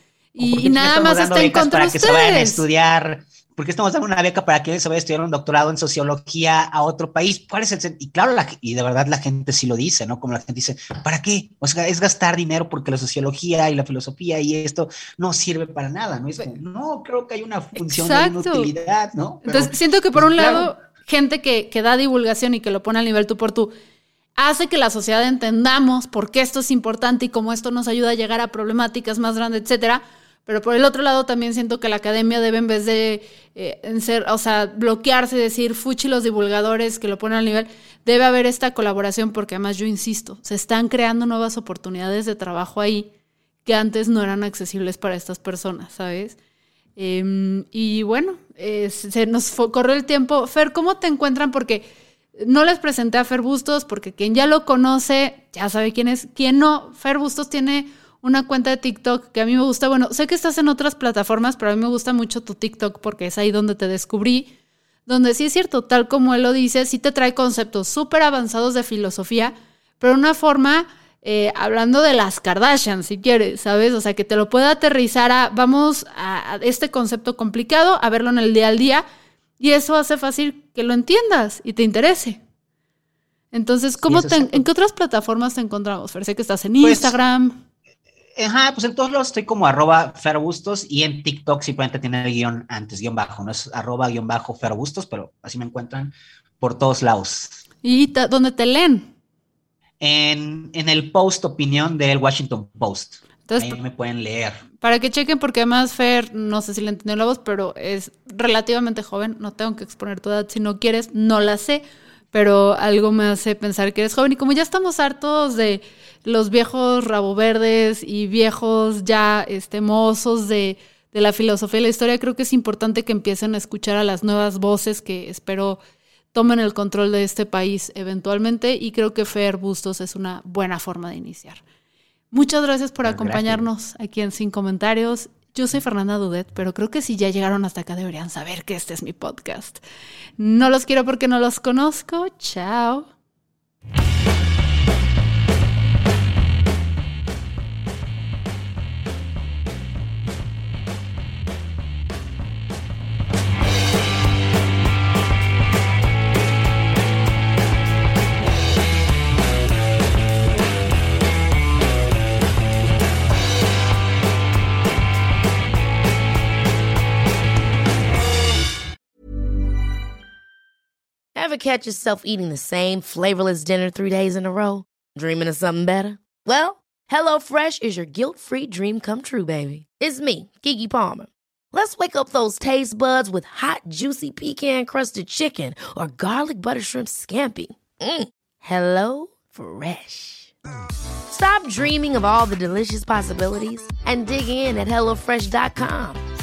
Y, nada más está en contra para que se vayan a estudiar ¿Por qué estamos dando una beca para que se vaya a estudiar un doctorado en sociología a otro país? ¿Cuál es el Y claro, y de verdad la gente sí lo dice, ¿no? Como la gente dice, ¿para qué? O sea, es gastar dinero porque la sociología y la filosofía y esto no sirve para nada, ¿no? Es como, no, creo que hay una función de utilidad, ¿no? Entonces, siento que por pues un lado, gente que, que da divulgación y que lo pone al nivel tú por tú, hace que la sociedad entendamos por qué esto es importante y cómo esto nos ayuda a llegar a problemáticas más grandes, etcétera pero por el otro lado también siento que la academia debe en vez de eh, ser, o sea, bloquearse, decir fuchi los divulgadores que lo ponen al nivel, debe haber esta colaboración porque además yo insisto, se están creando nuevas oportunidades de trabajo ahí que antes no eran accesibles para estas personas, ¿sabes? Em, y bueno, se nos corrió el tiempo. Fer, ¿cómo te encuentran? Porque No les presenté a Fer Bustos porque quien ya lo conoce ya sabe quién es. Quien no, Fer Bustos tiene una cuenta de TikTok que a mí me gusta. Bueno, sé que estás en otras plataformas, pero a mí me gusta mucho tu TikTok porque es ahí donde te descubrí. Donde sí es cierto, tal como él lo dice, sí te trae conceptos súper avanzados de filosofía, pero de una forma eh, hablando de las Kardashian, si quieres, ¿sabes? O sea, que te lo pueda aterrizar a, vamos a, este concepto complicado, a verlo en el día al día, y eso hace fácil que lo entiendas y te interese. Entonces, ¿cómo ¿en qué otras plataformas te encontramos? Sé que estás en pues, Instagram. Ajá, pues en todos lados estoy como arroba ferbustos y en TikTok simplemente tiene el guion antes, guion bajo, no es arroba guion bajo ferbustos, pero así me encuentran por todos lados. ¿Y dónde te leen? en, el post opinión del Washington Post. Entonces, Ahí me pueden leer. Para que chequen, porque además Fer, no sé si le entendió la voz, pero es relativamente joven. No tengo que exponer tu edad si no quieres, no la sé, pero algo me hace pensar que eres joven. Y como ya estamos hartos de los viejos rabo verdes y viejos ya este, mozos de, de la filosofía y la historia, creo que es importante que empiecen a escuchar a las nuevas voces que espero tomen el control de este país eventualmente y creo que Fer Bustos es una buena forma de iniciar. Muchas gracias por acompañarnos aquí en Sin Comentarios. Yo soy Fernanda Dudet, pero creo que si ya llegaron hasta acá deberían saber que este es mi podcast. No los quiero porque no los conozco. Chao. Ever catch yourself eating the same flavorless dinner three days in a row? Dreaming of something better? Well, HelloFresh is your guilt-free dream come true, baby. It's me, Kiki Palmer. Let's wake up those taste buds with hot, juicy pecan-crusted chicken or garlic butter shrimp scampi. Mm. Hello Fresh. Stop dreaming of all the delicious possibilities and dig in at HelloFresh.com.